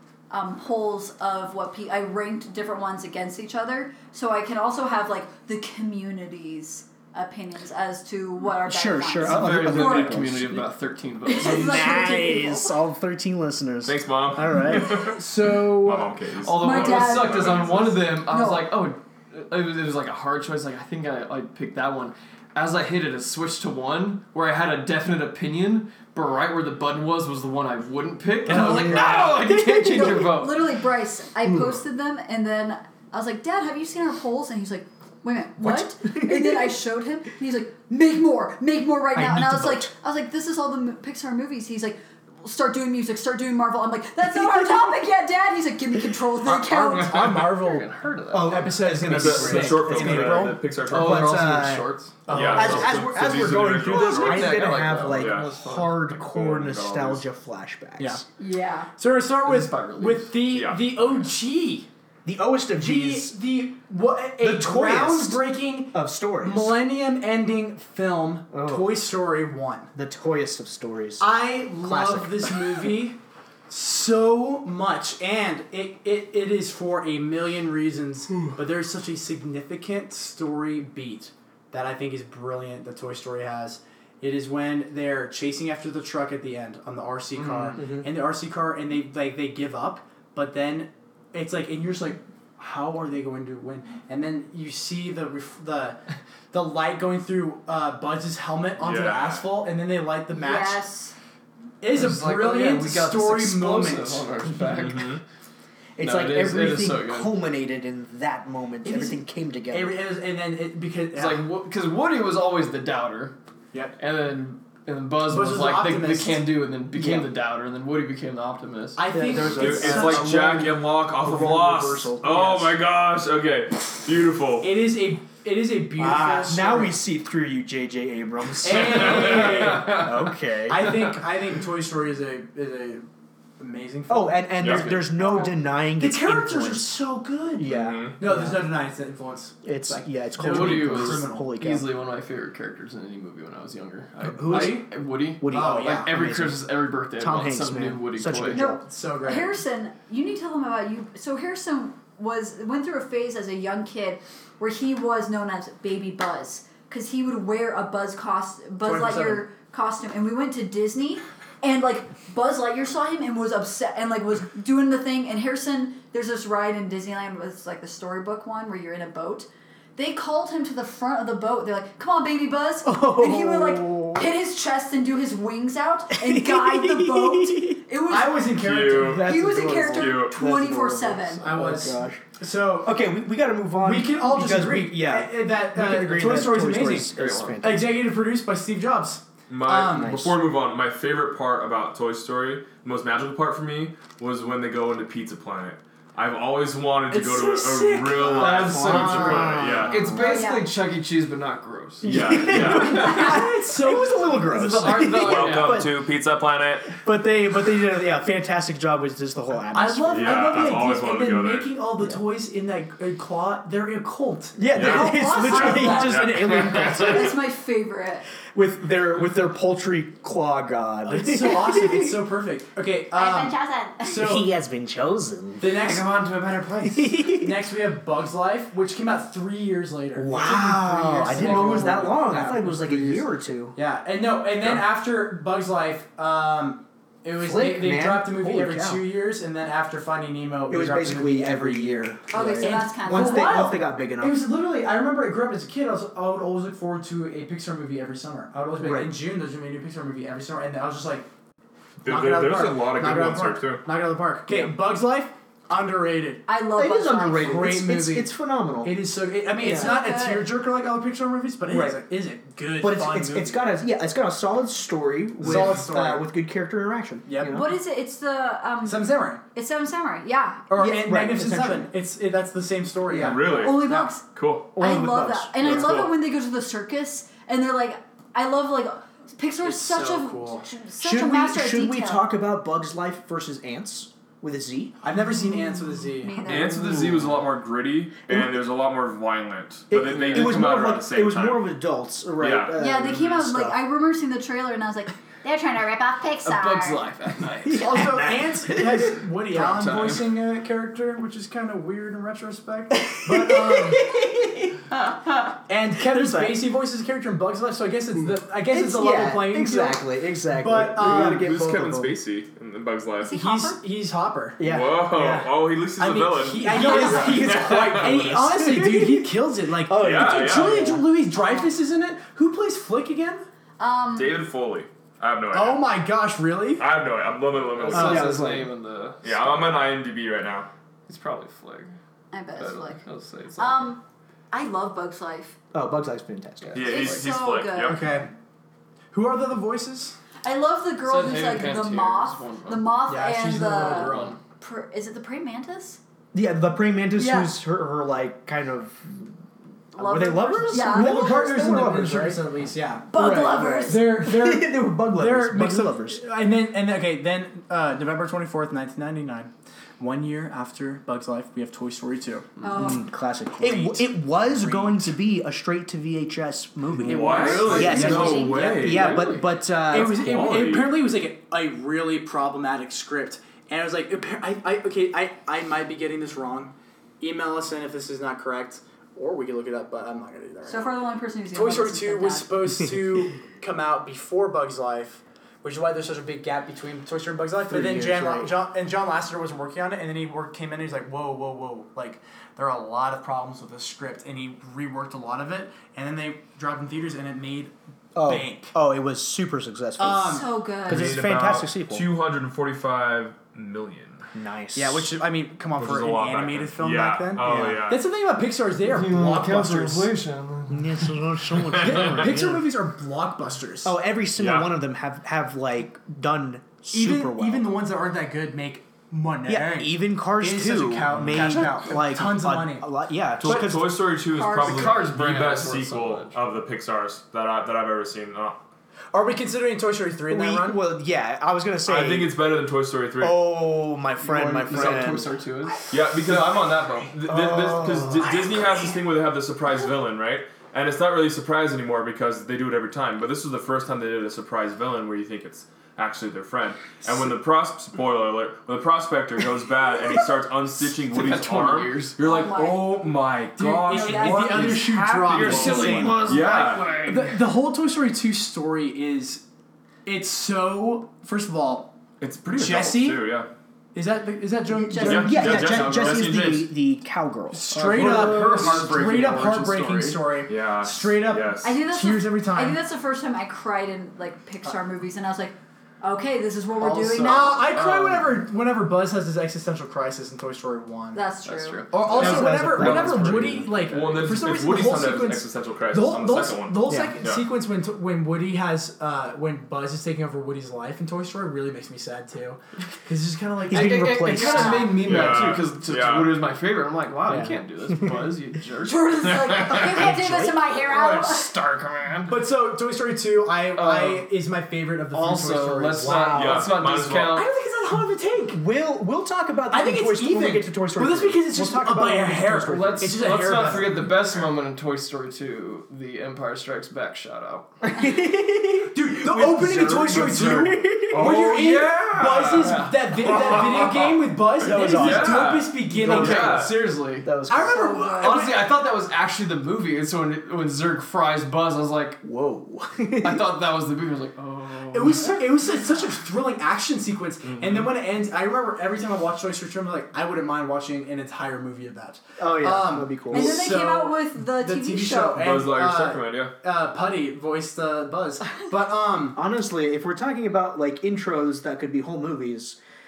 um, polls of what pe- I ranked different ones against each other, so I can also have like the community's opinions as to what are better Sure, ones. sure. It's a I'll- very I'll- limited I'll- community of about 13 Oh, votes. It's like thirteen people. All 13 listeners. Thanks, mom. All right. So My mom cares. Although My what, dad- sucked is on one of them, I was No. like, oh, it was, it was like a hard choice. Like I think I, I picked that one. As I hit it, it switched to one where I had a definite opinion, but right where the button was was the one I wouldn't pick, and I was like, no, I can't change your No, vote. literally, Bryce. I posted them, and then I was like, "Dad, have you seen our polls?" And he's like, "Wait a minute, what?" and then I showed him, and he's like, "Make more, make more right now." and I was like, "I was like, this is all the m- Pixar movies." He's like. Start doing music. Start doing Marvel. I'm like, that's not our topic yet, Dad. He's like, give me control of the account. our I Marvel haven't heard of that. Oh, episode is going The, to the be sick. short It's film, going to be the, the Pixar short oh, film. they're but, also uh, in shorts. Oh, yeah, As, so- as, so we're, as these we're are the going original through this, ones. I'm Yeah, I going to like have that. like Yeah. hardcore Like, nostalgia flashbacks. Yeah. yeah. So we're gonna start This with is by release. with the Yeah. the OG, The oest of the G's the what a The toyest. groundbreaking of stories. millennium-ending film, Oh. Toy Story One. the toyest of stories. I love Classic. this movie so much, and it, it, it is for a million reasons, but there's such a significant story beat that I think is brilliant that Toy Story has. It is when they're chasing after the truck at the end on the RC car, and the RC car, and they like they give up, but then it's like, and you're just like, how are they going to win? And then you see the ref- the the light going through uh, Buzz's helmet onto the Yeah. asphalt, and then they light the match. Yes. It is It's a like, oh, yeah, brilliant we got this story explosive moment. on our back. it's No, like it is- it everything is so good. culminated in that moment. It is- everything came together. Every- it was- and then it because It's like because Woody was always the doubter, yeah, and then and then Buzz, Buzz was, was the like the, the optimist. can do, and then became Yeah. the doubter, and then Woody became the optimist. I think there was a- Dude, it's, it's, such like a Jack long- and Locke off of role Lost. reversal, Oh yes. my gosh. Okay. Beautiful. It is a it is a beautiful. Ah, now story. we see through you, J.J. Abrams. And okay. I think I think Toy Story is a is a amazing. Film. oh, and, and Yeah. there's, there's no denying the its characters are influence. so good. Yeah. Mm-hmm. Mhm. No, there's no denying it's an influence. It's Like, yeah, it's no cultural. Woody influence. was holy cow. easily one of my favorite characters in any movie when I was younger. I, Who is I, Woody. Woody. Oh, yeah. Like every Amazing. Christmas, every birthday, Tom I want Hanks, some new man. Woody Such a toy. good No, It's so great. Harrison, you need to tell them about you. So Harrison was went through a phase as a young kid where he was known as Baby Buzz because he would wear a Buzz cost Buzz 24/7. Lightyear costume, and we went to Disney, and like Buzz Lightyear saw him and was upset and like was doing the thing. And Harrison, there's this ride in Disneyland with like the storybook one where you're in a boat. They called him to the front of the boat. They're like, "Come on, baby Buzz!" And he would Oh. like hit his chest and do his wings out and guide the boat. It was I was in character. Cute. That's he was in adorable. character Cute. twenty four seven. I was. Oh, gosh. So Okay, we, we got to move on. we can all just because agree. we- yeah. uh, that We uh, can agree Toy that Story is Toy amazing. is Great one. fantastic. Executive produced by Steve Jobs. My Ah, Um, Nice. before we move on, my favorite part about Toy Story, the most magical part for me, was when they go into Pizza Planet. I've always wanted to It's go to a, so a sick. real life That's Pizza so cool. Planet. It's basically Chuck E. Cheese, but not gross. Yeah, yeah, yeah. It's so It was a little gross. The art, the, yeah. But- to Pizza Planet. But they, but they did a yeah, fantastic job with just the whole I atmosphere. love, Yeah, I love I've the always idea wanted of to go them there. making all the toys in that uh, claw. They're a cult. yeah, they- Yeah. it's literally Yeah. just an alien concept That's my favorite. with their with their poultry claw god. It's so awesome. It's so perfect. Okay. Um, so has been chosen. the Take next him on to a better place. next we have Bugs Life, which came out three years later. It took me three Wow, years I to didn't make know it it was over. that long. I Yeah. thought it was like a year or two. Yeah, and no, and then after Bugs Life, um, it was Flick, they, they man. dropped the movie Holy every cow. two years, and then after Finding Nemo, It was basically every year. Okay, so And that's kind Once of they while. once they got big It enough. was literally. I remember I grew up as a kid. I, was, I would always look forward to a Pixar movie every summer. I would always be like, Right. in June. There's gonna be a new Pixar movie every summer, and I was just like, There, knock there- it out of the there's a park, lot of knock good it out ones of the there park, too. Knock it out of the park. Okay, Bugs Life, underrated. I love It is Bugs Life. underrated. Great it's, It's, movie. it's phenomenal. It is so. It, I mean, it's Yeah. not a Good. tearjerker like all the Pixar movies, but it is Right. a, is a good but it's, fun it's, movie. it's got a yeah, it's got a solid story with Solid story. Uh, with good character interaction. Yep. you know? What is it? It's the um. Seven Samurai it's Seven Samurai. Yeah. or Yeah, and right, Magnificent essentially. Seven. It's it, that's the same story. Yeah. Really Only Yeah. Bugs. cool. I Only with love Bugs. that, and I That's love cool. it when they go to the circus and they're like, I love like Pixar is It's such so a cool. such should a master we at should we detail. talk about Bugs Life versus Ants with a Z? I've never seen Ants with a Z. Me neither. Ants of the Z was a lot more gritty, and there's a lot more violent. But they, they it did was come more out of around like, the same it was time. more of adults, right? Yeah. uh, yeah, they came out stuff. like I remember seeing the trailer and I was like, they're trying to rip off a Pixar. bug's life at night. Oh, Also, Ants has Woody Prime Allen time. voicing a character, which is kind of weird in retrospect. But, um, and Kevin that. Spacey voices a character in Bugs Life, so I guess it's the I guess it's, a level yeah, playing field. Exactly, exactly. But, We um, gotta get Who's both of Kevin them. Spacey in the Bug's Life? He He's Hopper? he's Hopper. Yeah. Whoa! Yeah. Oh, he looks he's I a mean, villain. he, I know he's- he is quite. And he, honestly, dude, he kills it. Like, Oh, yeah, dude, yeah. Julia Louis Dreyfus is in it. Who plays Flick again? Um, David Foley. I have no idea. Oh my gosh, really? I have no idea. I'm limited, limited. That's limited. yeah, his that's name in the. yeah, I'm on IMDb right now. It's probably Flick. I bet it's Flick. I'll say it's like- Um, I love Bugs Life. Oh, Bugs Life's fantastic. Yeah, It's he's, he's so Flick. good. Yep. Okay. Who are the other voices? I love the girl So who's Hayden like the Panettiere is one moth, of the them. moth Yeah, and she's the. the little girl. Pr- is it the praying mantis? Yeah, the praying mantis Yeah. who's her, her like kind of Lovers? they lovers? Yeah. They Uh, They were partners They in were the lovers, circus, at least. Yeah. Bug Right, lovers. They're they're they were bug lovers. They're Bug mixed up- lovers. And then, and then, okay, then uh, November 24th, 1999, one year after Bug's Life, we have Toy Story 2. Hmm. Oh, Mm, Classic. It, w- it was going to be a straight to VHS movie. What? Really? Yes. No Yeah, way. Yeah, but but uh, it was, it, quality. it, apparently, it was like a, a really problematic script. And I was like, appa- I, I, okay, I, I might be getting this wrong. Email us in if this is not correct, or we can look it up, but I'm not going to do that. right so far the only person who's Toy Story 2 was supposed to come out before Bug's Life, which is why there's such a big gap between Toy Story and Bug's Life. But Three then years, Jan, right. John and John Lasseter wasn't working on it, and then he work, came in and he's like, whoa, whoa, whoa, like there are a lot of problems with this script, and he reworked a lot of it, and then they dropped in theaters, and it made oh, bank. oh, it was super successful. Um, so good. Because it's a fantastic sequel. Two hundred and forty-five million. nice. Yeah, which I mean, come on Which for is a an lot back animated then. film Yeah. back then. Oh, yeah. That's the thing about Pixar is they are blockbusters. Pixar movies are blockbusters. oh, every single Yeah. one of them have have like done even super well. even the ones that aren't that good make money. yeah, e- even Cars It is such a Two cow- made cash cow. like Tons of a- money. A lot, yeah, Toy, because Toy Story Two is Cars- probably The Cars the brand best is worth so sequel much. of the Pixar's that I that I've ever seen. Uh, Are we considering Toy Story three in we that run? well, yeah, I was gonna say. I think it's better than Toy Story Three. oh, my friend, my Is that Toy friend. Story 2 is? Yeah, because I'm on that boat. Because Disney has this thing where they have the surprise villain, right? And it's not really a surprise anymore because they do it every time. But this was the first time they did a surprise villain where you think it's actually their friend. And when the pros spoiler alert, when the prospector goes bad and he starts unstitching been Woody's 20 arm, years. you're like, Oh my- oh my gosh, if- if what the other is shoe happening? dropped, Your silly was Yeah. that way. The, the whole Toy Story 2 story is. It's so. First of all, It's pretty adult, Jesse? too, yeah. is that the- is that Joan? Jesse. Joan- Yeah, Yeah, yeah, yeah, Je- Jesse- Jesse Jessie's James. the, the cowgirl. Straight Her- up, her heartbreaking straight up origin heartbreaking story. Yeah. Straight up- Yes. I think that's Tears the, every time. I think that's the first time I cried in like Pixar movies, and I was like, okay, this is what we're Also- doing Uh, now. I cry Um, whenever whenever Buzz has his existential crisis in Toy Story One. That's true. That's true. or also That was- that was whenever a- that whenever was pretty Woody good. like well, and then for some it's reason Woody's the whole son that has an sequence existential crisis the whole, on the the whole second se- one. the whole Yeah. second Yeah. sequence when when Woody has uh, when Buzz is taking over Woody's life in Toy Story really makes me sad too. 'Cause It's just kind of like He's It, being it, replaced. kind of made me Yeah. mad too, because Yeah. Woody was my favorite. I'm like, wow, Yeah. you can't do this, Buzz, you jerk. Jordan's like, you can't do this in my hair out. Star Command. But so Toy Story Two, I, I Uh, is my favorite of the three Toy Also, Stories. let's wow. not Yeah, let's not might as well. discount. I don't think it's that hard of a take. We'll we'll talk about that I think in Toy it's Story when even. we get to Toy Story. Well, that's 3. because it's We'll just talk a- about by it a when we get to hair. Toy Story 3. Let's, It's just a let's hair not better. forget the best moment in Toy Story 2, the Empire Strikes Back shout out. Dude, the opening of Toy Story Zero. Two. when you're in yeah. Buzz's that, vi- that video game with Buzz, That was it is the awesome. dopest beginning. Okay, Yeah. seriously. That was I cool. remember So good. Honestly, I thought that was actually the movie. And so when, when Zerg fries Buzz, I was like, whoa. I thought that was the movie. I was like, oh. It was it was such- such a thrilling action sequence, and then when it ends, I remember every time I watched Toy Story 2, I'm like, I wouldn't mind watching an entire movie of that. oh yeah, Um, that'd be cool. And then they So, came out with the, the TV show. show. And, Buzz Lightyear uh, Star Command, yeah. Uh, Putty voiced uh, Buzz, but um, Honestly, if we're talking about like intros that could be whole movies,